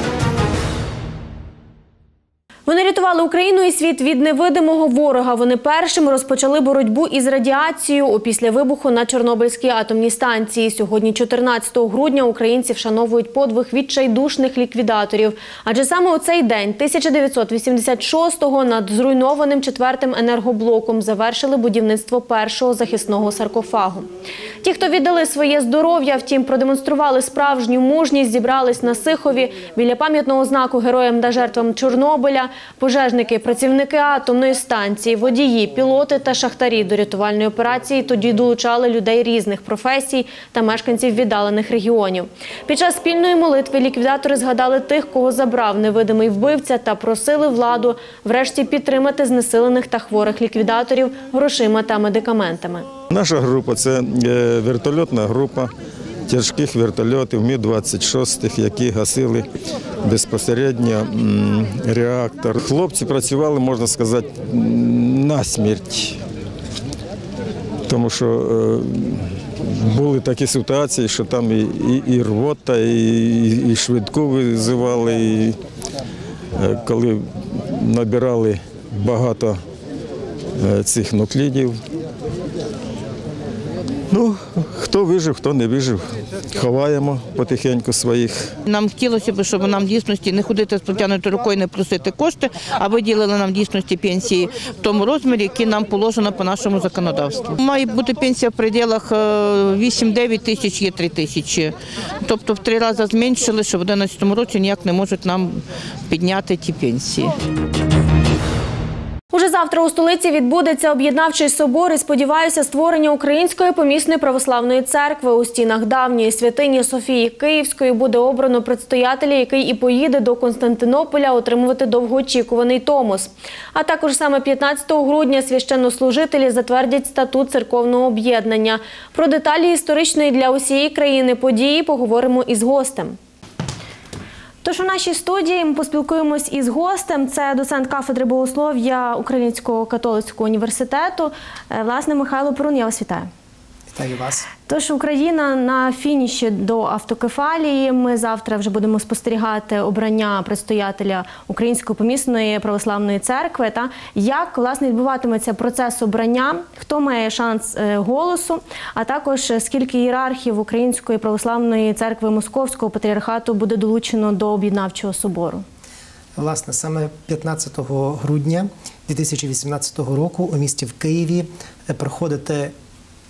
Вони рятували Україну і світ від невидимого ворога. Вони першими розпочали боротьбу із радіацією опісля вибуху на Чорнобильській атомній станції. Сьогодні, 14 грудня, українці вшановують подвиг відчайдушних ліквідаторів. Адже саме у цей день, 1986-го, над зруйнованим четвертим енергоблоком завершили будівництво першого захисного саркофагу. Ті, хто віддали своє здоров'я, втім продемонстрували справжню мужність, зібрались на Сихові біля пам'ятного знаку героям та жертвам Чорнобиля. Пожежники, працівники атомної станції, водії, пілоти та шахтарі до рятувальної операції тоді долучали людей різних професій та мешканців віддалених регіонів. Під час спільної молитви ліквідатори згадали тих, кого забрав невидимий вбивця, та просили владу врешті підтримати знесилених та хворих ліквідаторів грошима та медикаментами. Наша група це е, вертольотна група тяжких вертольотів Мі-26, які гасили безпосередньо реактор. Хлопці працювали, можна сказати, на смерть. Тому що е, були такі ситуації, що там і, і, і рвота, і, і швидку визивали, і е, коли набирали багато е, цих нуклідів. Ну, хто вижив, хто не вижив. Ховаємо потихеньку своїх. Нам хотілося б, щоб нам в дійсності не ходити з протягнутою рукою, не просити кошти, а виділили нам в дійсності пенсії в тому розмірі, який нам положено по нашому законодавству. Має бути пенсія в пределах е, 8-9 тисяч, є 3 тисячі. Тобто в три рази зменшили, що в 2011 році ніяк не можуть нам підняти ті пенсії. Уже завтра у столиці відбудеться об'єднавчий собор і сподіваюся створення Української помісної православної церкви у стінах давньої святині Софії Київської буде обрано предстоятеля, який і поїде до Константинополя отримувати довгоочікуваний томос. А також саме 15 грудня священнослужителі затвердять статут церковного об'єднання. Про деталі історичної для усієї країни події поговоримо із гостем. Тож у нашій студії ми поспілкуємось із гостем. Це доцент кафедри богослов'я Українського католицького університету. Е, Власне, Михайло Перун, я вас вітаю. Вітаю вас. Тож Україна на фініші до автокефалії. Ми завтра вже будемо спостерігати обрання предстоятеля Української помісної православної церкви. Та як власне відбуватиметься процес обрання, хто має шанс е, голосу, а також е, скільки ієрархів Української православної церкви Московського патріархату буде долучено до об'єднавчого собору. Власне, саме 15 грудня 2018 року у місті в Києві е, проходить